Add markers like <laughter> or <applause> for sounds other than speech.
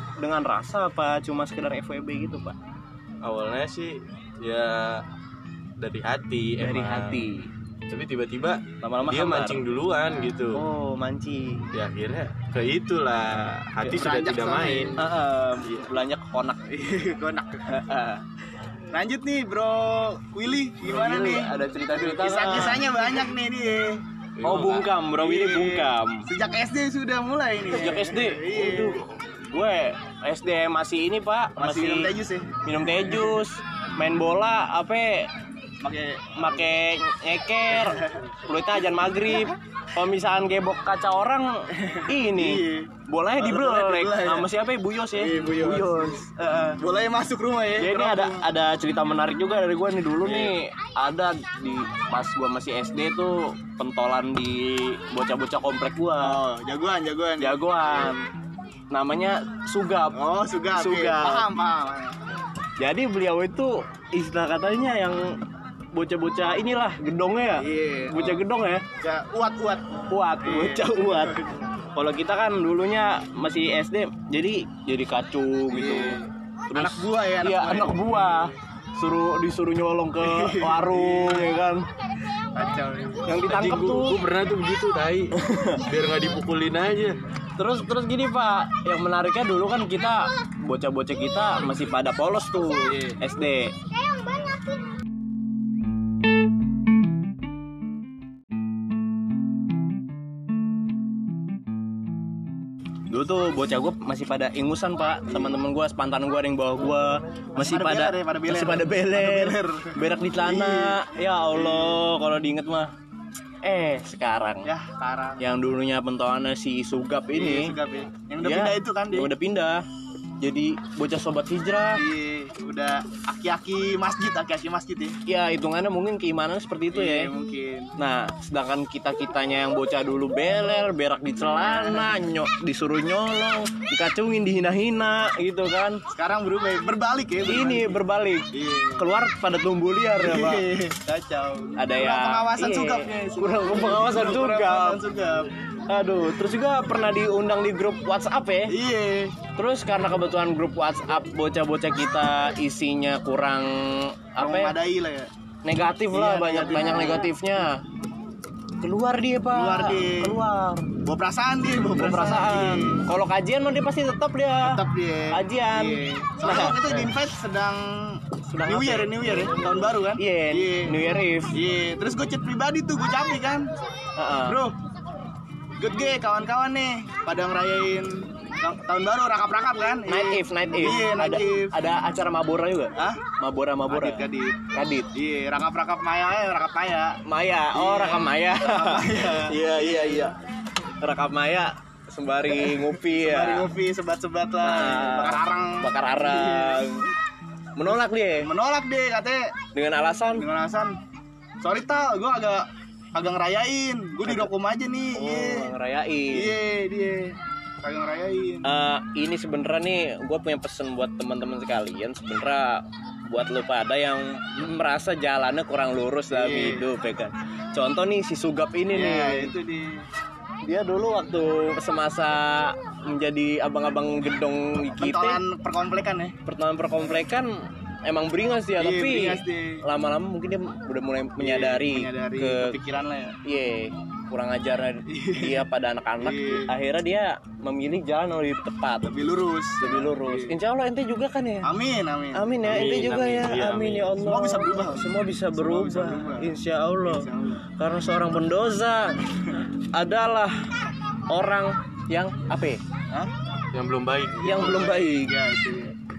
dengan rasa apa cuma sekedar FWB gitu, Pak? awalnya sih ya dari hati dari emang. hati tapi tiba-tiba lama-lama dia hambar. mancing duluan gitu oh mancing ya akhirnya ke itulah hati sudah beranjak tidak soalnya. main Heeh, belanja ke konak <laughs> Konak. Lanjut nih bro Willy gimana Willy, nih? ada cerita-cerita Kisah-kisahnya banyak nih dia. oh bungkam bro ini Iya. bungkam Sejak SD sudah mulai nih. sejak SD Iya. Waduh. gue SD masih ini pak Masih minum teh jus ya? minum teh jus main bola apa Pakai make nyeker kulitnya ajan maghrib kalau misalkan gebok kaca orang ini Iya. bolanya Bolanya dibelek sama siapa ya Buyos ya Iya, Buyos. Heeh. boleh masuk rumah ya. Ya ini ada ada cerita menarik juga dari gue nih dulu Iya. nih ada di pas gue masih SD tuh pentolan di bocah-bocah komplek gue Oh, jagoan, jagoan. jagoan namanya Sugap Oh, suga. oke. Sugap. Paham, paham. jadi beliau itu istilah katanya yang bocah-bocah inilah gedongnya ya Iya. bocah gedong ya Ya, uat, uat. kuat Iya. bocah kuat kalau kita kan dulunya masih SD jadi jadi kacung gitu Iya. Anak buah ya, anak iya buah. anak buah suruh disuruh nyolong ke warung ya kan Kacau. yang ditangkap gue tuh pernah tuh begitu tai biar nggak dipukulin aja terus terus gini pak yang menariknya dulu kan kita bocah-bocah kita masih pada polos tuh Iya. SD tuh bocah gue masih pada ingusan pak teman-teman gue sepantaran gue ada yang bawah gue masih Pada pada, beler ya, pada beler. masih pada beler, Pada beler. berak di celana ya allah kalau diinget mah eh sekarang Ya, sekarang. yang dulunya pentolannya si Sugap Iya, ini sugap ya. Yang udah dia pindah itu kan dia. udah pindah jadi bocah sobat hijrah Iya, udah aki-aki masjid, aki-aki masjid ya. ya hitungannya mungkin keimanan seperti itu Iya, ya mungkin. nah sedangkan kita kitanya yang bocah dulu beler berak di celana nyok disuruh nyolong dikacungin dihina-hina gitu kan Sekarang berubah, ya. berbalik ya. berbalik. ini berbalik Iya. keluar pada tumbuh liar ya pak Iya, Kacau. ada Kurang ya pengawasan iya, sugapnya. kurang pengawasan Kurang juga pengawasan sugap. Aduh terus juga pernah diundang di grup WhatsApp ya Iya. Terus karena kebetulan grup WhatsApp bocah-bocah kita isinya kurang apa ya? Memadai lah ya. Negatif lah, Iya, banyak negatif. banyak negatifnya. Keluar dia, Pak. Keluar dia. Keluar. Bawa perasaan dia, bawa Bawa perasaan. Kalau kajian mah dia pasti tetap dia. Tetap dia. Kajian. Iya. Soalnya Nah. itu di invite sedang Sedang New Year, ya? New Year ya, tahun baru kan? Iya, New Year Eve. Iya, terus gue chat pribadi tuh, gue capek kan. Heeh. Bro, good gay kawan-kawan nih, pada ngerayain ta- tahun baru rakap-rakap kan? Night Iya. Eve, Night Eve. Iya, Night ada, ada acara Mabora juga. Hah? Mabora, Mabora. Kadit, kadit. Kadit. Iya, rakap-rakap Maya ya, rakap Maya. Maya. Oh, Iya. Rakap Maya. <laughs> Iya, iya, iya. Rekam Maya sembari ngopi ya. Mari ngopi, sebat-sebat lah, Nah, bakar arang. bakar arang menolak dia Menolak deh katanya dengan alasan dengan alasan sorry tal, gue agak agak ngerayain, gue di Rokom aja nih. Oh, ngerayain. Iya, dia. Kagak ngerayain. Eh, ini sebenarnya nih gue punya pesen buat teman-teman sekalian. Sebenarnya buat lo pada yang merasa jalannya kurang lurus dalam Iya. hidup ya kan? Contoh nih si Sugap ini Iya, nih. itu di dia dulu waktu semasa menjadi abang-abang gedong kita pentolan perkomplekan ya. pertemuan perkomplekan emang beringas dia Iya, tapi lama-lama mungkin dia udah mulai menyadari, Iya, menyadari ke pikiran lah ya. iya kurang ajarnya dia pada anak-anak Iya. akhirnya dia memilih jalan yang lebih tepat Lebih lurus. lebih lurus insya Allah ente juga kan ya Amin, amin. amin ya ente juga amin. ya Iya, amin amin. ya Allah Semua bisa berubah. semua bisa Semua berubah, bisa berubah. insya Allah Insya Allah. karena seorang pendosa adalah orang yang apa ya? Hah? yang belum baik yang belum baik Ya, itu. ya.